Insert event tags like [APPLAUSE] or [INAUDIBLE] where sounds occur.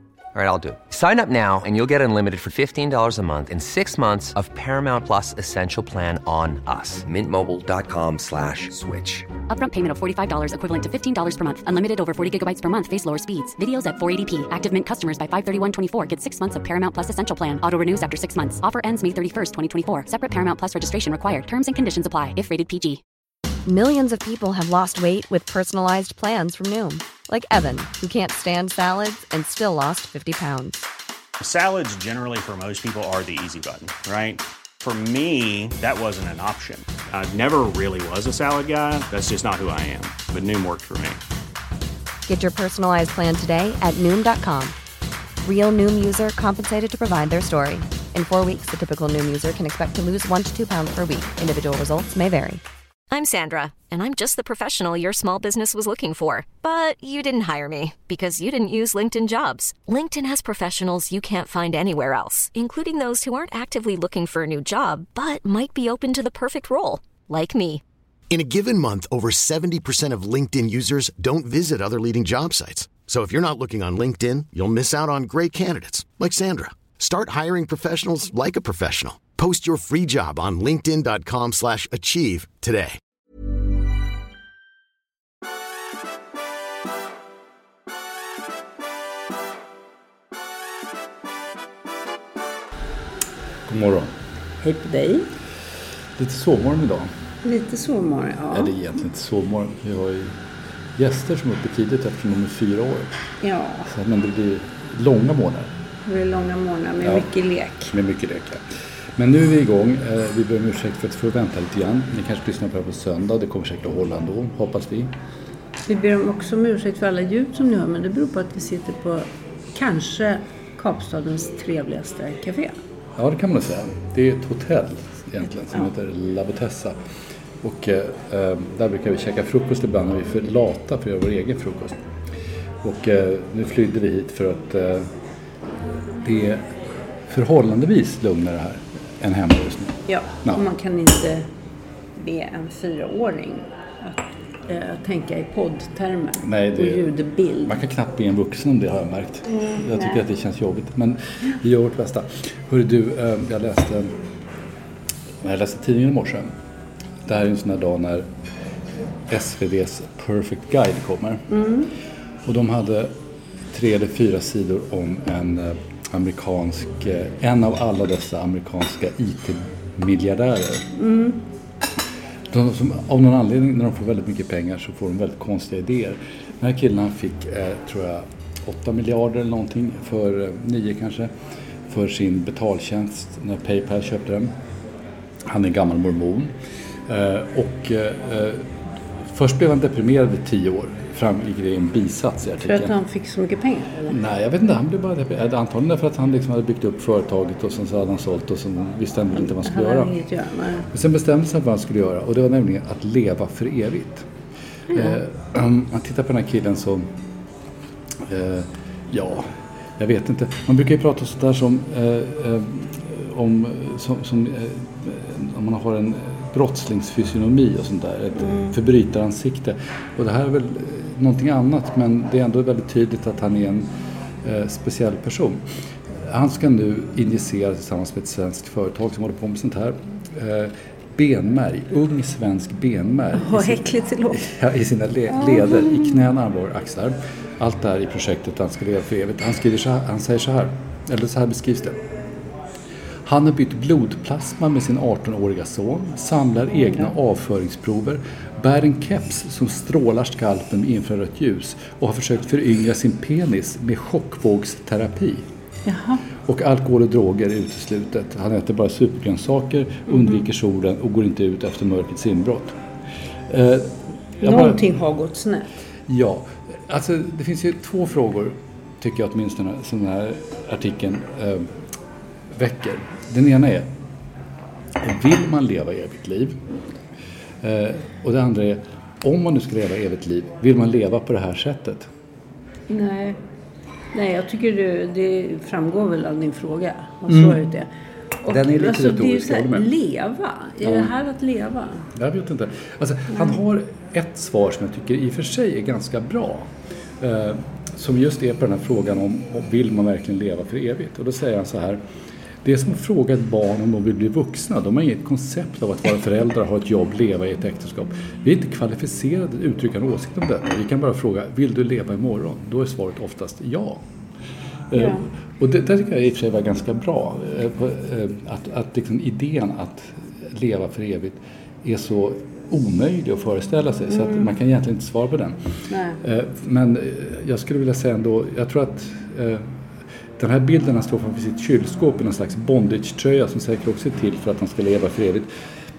All right, I'll do. Sign up now and you'll get unlimited for $15 a month in six months of Paramount Plus Essential Plan on us. Mintmobile.com slash switch. Upfront payment of $45 equivalent to $15 per month. Unlimited over 40 gigabytes per month. Face lower speeds. Videos at 480p. Active Mint customers by 531.24 get six months of Paramount Plus Essential Plan. Auto renews after six months. Offer ends May 31st, 2024. Separate Paramount Plus registration required. Terms and conditions apply if rated PG. Millions of people have lost weight with personalized plans from Noom. Like Evan, who can't stand salads and still lost 50 pounds. Salads, generally, for most people, are the easy button, right? For me, that wasn't an option. I never really was a salad guy. That's just not who I am. But Noom worked for me. Get your personalized plan today at Noom.com. Real Noom user compensated to provide their story. In four weeks, the typical Noom user can expect to lose one to two pounds per week. Individual results may vary. I'm Sandra, and I'm just the professional your small business was looking for. But you didn't hire me because you didn't use LinkedIn jobs. LinkedIn has professionals you can't find anywhere else, including those who aren't actively looking for a new job but might be open to the perfect role, like me. In a given month, over 70% of LinkedIn users don't visit other leading job sites. So if you're not looking on LinkedIn, you'll miss out on great candidates like Sandra. Start hiring professionals like a professional. Post your free job on linkedin.com/achieve today. God morgon. Hej på dig. Lite sovmorgon idag. Lite sovmorgon, ja. Eller egentligen inte sovmorgon. Vi har ju gäster som är uppe tidigt eftersom de är fyra år. Ja, Så, men det blir långa månader det blir långa månader med Ja. mycket lek. med mycket lek. här. Men nu är vi igång. Eh, Vi ber om ursäkt för att få vänta lite grann. Ni kanske lyssnar på det här på söndag. Det kommer säkert att hålla ändå, hoppas vi. Vi ber också om ursäkt för alla ljud som ni hör, men det beror på att vi sitter på kanske Kapstadens trevligaste café. Ja, det kan man säga. Det är ett hotell egentligen som Ja. heter La Botessa. Och eh, där brukar vi käka frukost ibland när vi är för lata för att göra vår egen frukost. Och eh, nu flydde vi hit för att eh, det är förhållandevis lugnare här än hemma just nu. Ja, Ja. och man kan inte be en fyraåring eh, tänka i poddtermer Nej, det- och ljudbild. Man kan knappt be en vuxen om det har jag märkt. jag tycker nej. att det känns jobbigt. Men vi gör vårt bästa. Hörru du, eh, jag läste, jag läste tidningen i morse. Det här är en sån här dag när SVDs Perfect Guide kommer. Och de hade tre eller fyra sidor om en eh, amerikansk, eh, en av alla dessa amerikanska IT-miljardärer. De som, av någon anledning när de får väldigt mycket pengar så får de väldigt konstiga idéer. Den här killen han fick, eh, tror jag, 8 miljarder eller någonting, för eh, 9 kanske, för sin betaltjänst när Paypal köpte den. Han är gammal mormon. Eh, och eh, eh först blev han deprimerad vid 10 år, framgick det i en bisats i För artikeln. att han fick så mycket pengar? Eller? Nej, jag vet inte. Han blev bara deprimerad. Antagligen därför att han liksom hade byggt upp företaget och sen så hade han sålt och sen visste han inte vad han skulle Han göra. inget göra. Nej. Men sen bestämde sig för vad han skulle göra och det var nämligen att leva för evigt. Eh, om man tittar på den här killen så, eh, ja, jag vet inte. Man brukar ju prata sådär som, eh, eh, om, som, som eh, om man har en brottslingsfysionomi och sånt där, ett förbrytaransikte. Och det här är väl eh, någonting annat men det är ändå väldigt tydligt att han är en eh, speciell person. Han ska nu injicera tillsammans med ett svenskt företag som håller på med sånt här. Eh, benmärg, ung svensk benmärg. i Vad sin- äckligt det låter. [LAUGHS] I sina le- leder, i knän, armar och axlar. Allt det här i projektet Han ska leva för evigt. Han, skriver så här, han säger så här, eller så här beskrivs det. Han har bytt blodplasma med sin 18-åriga son, samlar egna avföringsprover, bär en keps som strålar skalpen med infrarött ljus och har försökt föryngra sin penis med chockvågsterapi. Jaha. Och alkohol och droger är uteslutet. Han äter bara supergrönsaker, undviker solen och går inte ut efter mörkrets inbrott. Eh, jag bara- Någonting har gått snett. Ja, alltså det finns ju två frågor tycker jag åtminstone som den här artikeln eh, väcker. Den ena är, vill man leva evigt liv? Eh, och det andra är, om man nu ska leva evigt liv, vill man leva på det här sättet? Nej. Nej, jag tycker du, det framgår väl av din fråga vad Mm. svaret är. Och, Den är lite alltså, det är ju retorisk, så här, leva. Är det här att leva? Jag vet inte. Alltså, han har ett svar som jag tycker i och för sig är ganska bra. Eh, som just är på den här frågan om, om vill man verkligen leva för evigt? Och då säger han så här. Det är som att fråga ett barn om de vill bli vuxna. De har inget koncept av att vara föräldrar, ha ett jobb, leva i ett äktenskap. Vi är inte kvalificerade att uttrycka en åsikt om detta. Vi kan bara fråga, vill du leva imorgon? Då är svaret oftast ja. Eh, Ja. Och det där tycker jag i och för sig var ganska bra. eh, eh, Att, att liksom idén att leva för evigt är så omöjlig att föreställa sig så att man kan egentligen inte svara på den. Eh, Men jag skulle vilja säga ändå, jag tror att eh, den här bilden han står framför sitt kylskåp i någon slags bondage-tröja som säkert också är till för att han ska leva för evigt